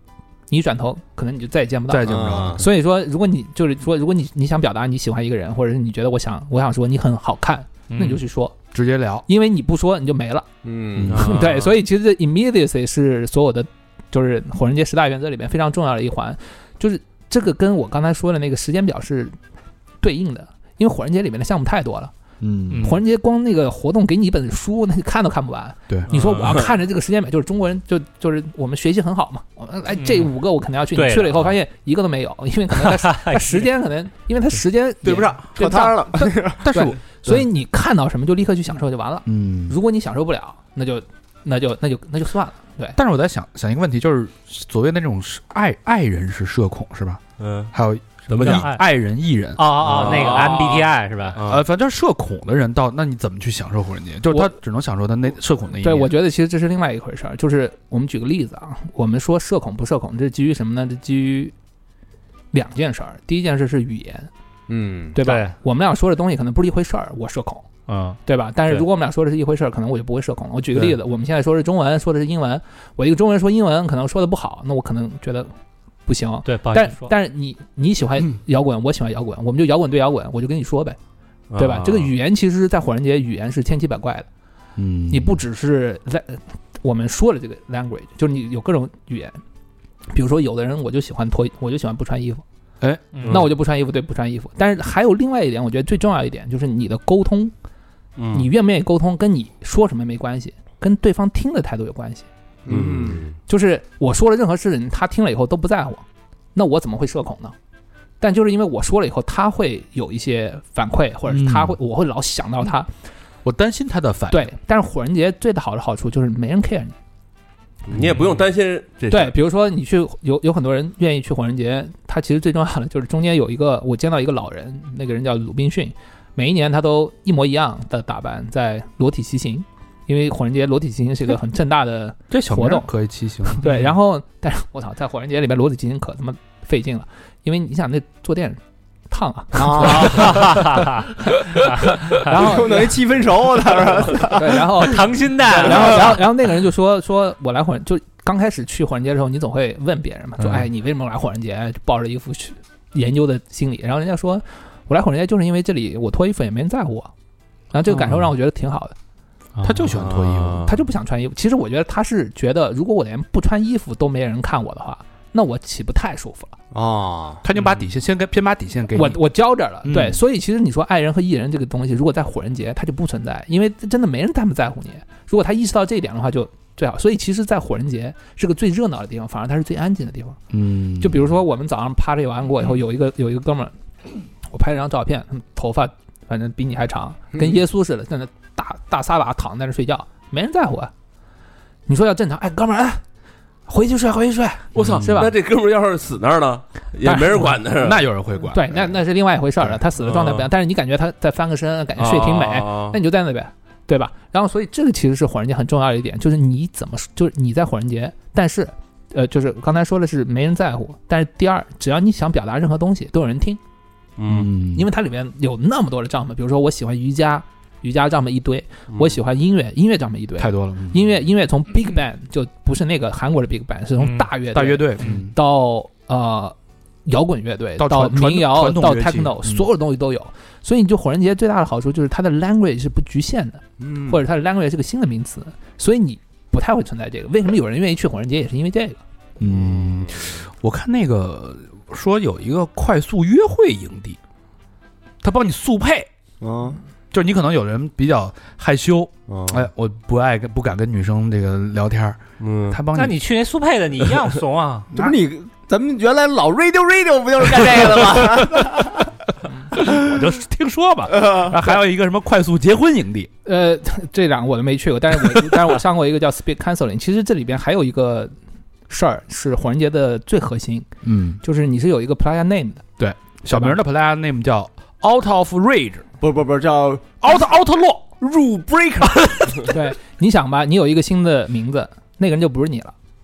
你一转头，可能你就再也见不到。再也见不着了啊所以说，如果你就是说，如果你你想表达你喜欢一个人，或者是你觉得我想我想说你很好看，嗯那你就去说，直接聊。因为你不说你就没了。嗯啊 对，所以其实 immediacy 是所有的就是火人节十大原则里面非常重要的一环，就是这个跟我刚才说的那个时间表是对应的，因为火人节里面的项目太多了。嗯嗯火人节光那个活动给你一本书，那你看都看不完。对你说我嗯要看着这个时间表，就是中国人就就是我们学习很好嘛。我们哎，嗯这五个我肯定要去。对你的去了以后发现一个都没有，因为可能它它时间可能因为它时间也对不，上，对扯不上摊了。 但是我所以你看到什么就立刻去享受就完了。嗯，如果你享受不了，那就那就那就那就算了。但是我在想想一个问题，就是所谓那种是爱爱人是社恐是吧？啊嗯，还有怎么叫艺爱爱人艺人。哦哦哦，那个啊 MBTI 是吧？呃，反正社恐的人到，那你怎么去享受火人节？就是他我只能享受他那社恐那一面。对，我觉得其实这是另外一回事儿。就是我们举个例子啊，我们说社恐不社恐，这是基于什么呢？这基于两件事儿。第一件事是语言，嗯，对吧？对我们俩说的东西可能不是一回事儿，我社恐。嗯，对吧？但是对如果我们俩说的是一回事儿，可能我就不会社恐了。我举个例子，我们现在说是中文，说的是英文，我一个中文说英文，可能说的不好，那我可能觉得不行。对，不好意但思说，但是你你喜欢嗯摇滚，我喜欢摇滚，我们就摇滚对摇滚，我就跟你说呗，嗯对啊吧？这个语言其实，在火人节语言是千奇百怪的，嗯，呃你不只是在我们说了这个 language，就是你有各种语言。比如说，有的人我就喜欢脱，我就喜欢不穿衣服，哎嗯那我就不穿衣服，对，不穿衣服。但是还有另外一点，我觉得最重要一点就是你的沟通，嗯你愿不愿意沟通，跟你说什么没关系，跟对方听的态度有关系。嗯，就是我说了任何事情，他听了以后都不在乎，那我怎么会社恐呢？但就是因为我说了以后，他会有一些反馈，或者是他会，我会老想到他。我担心他的反应。对，但是火人节最好的好处就是没人 care 你。你也不用担心这事对，比如说你去有有很多人愿意去火人节，他其实最重要的就是中间有一个我见到一个老人，那个人叫鲁滨逊，每一年他都一模一样的打扮，在裸体骑行，因为火人节裸体骑行是一个很盛大的这小活明儿动可以骑行。对，然后但是我操，在火人节里面裸体骑行可他妈费劲了，因为你想那坐垫烫啊， 啊，然后我等于七分熟，他说对，然后溏心蛋， 然后然后然后那个人就说说我来火人就刚开始去火人节的时候，你总会问别人嘛，嗯说哎你为什么来火人节？就抱着一副去研究的心理，然后人家说我来火人节就是因为这里我脱衣服也没人在乎我。然后这个感受让我觉得挺好的，他就喜欢脱衣服啊，他就不想穿衣服。其实我觉得他是觉得，如果我连不穿衣服都没人看我的话，那我岂不太舒服了？啊，他就把底线先给偏把底线给嗯我你我交着了，嗯对，所以其实你说爱人和艺人这个东西，如果在火人节，它就不存在，因为真的没人在不在乎你。如果他意识到这一点的话，就最好。所以其实，在火人节是个最热闹的地方，反而它是最安静的地方。嗯，就比如说，我们早上 party 完过以后，有一个有一个哥们儿，我拍了张照片，他们头发反正比你还长，嗯跟耶稣似的，在那大大撒把躺在那睡觉，没人在乎啊。你说要正常，哎，哥们儿，哎，回去睡，回去睡，我操，是吧那这哥们儿要是死那儿呢，也没人管他是吧，那有人会管，嗯对，那那是另外一回事儿了。他死的状态不一样，但是你感觉他再翻个身，感觉睡挺美，啊那你就在那边，对吧？然后，所以这个其实是火人节很重要的一点，就是你怎么，就是你在火人节，但是，呃，就是刚才说的是没人在乎，但是第二，只要你想表达任何东西，都有人听，嗯，嗯，因为它里面有那么多的账目，比如说我喜欢瑜伽，瑜伽账目一堆，嗯我喜欢音乐，音乐账目一堆，太多了，嗯音乐音乐从 Big Bang 就不是那个韩国的 Big Bang，是从嗯大乐队大乐队，嗯到呃摇滚乐队，到到传传民谣，传统到乐器 techno，嗯所有东西都有。所以你就火人节最大的好处就是它的 language 是不局限的，嗯或者它的 language 是个新的名词，所以你不太会存在这个。为什么有人愿意去火人节，也是因为这个。嗯，我看那个说有一个快速约会营地，他帮你速配，嗯就是你可能有人比较害羞，嗯，！哎，我不爱跟不敢跟女生这个聊天儿，嗯，他帮那你去那速配的，你一样 怂啊这不是你咱们原来老 radio radio 不就是干这个的吗？ 我就听说 吧。啊然后还有一个什么快速结婚营地，呃，这两个我都没去过，但是 我但是我上过一个叫 Speak Canceling。其实这里边还有一个事儿是火人节的最核心，嗯，就是你是有一个 player name 的，小明的 play name 叫 Out of Rage，Out 不是不是不是叫 Out Law，入 breaker 对，你想吧，你有一个新的名字，那个人就不是你了，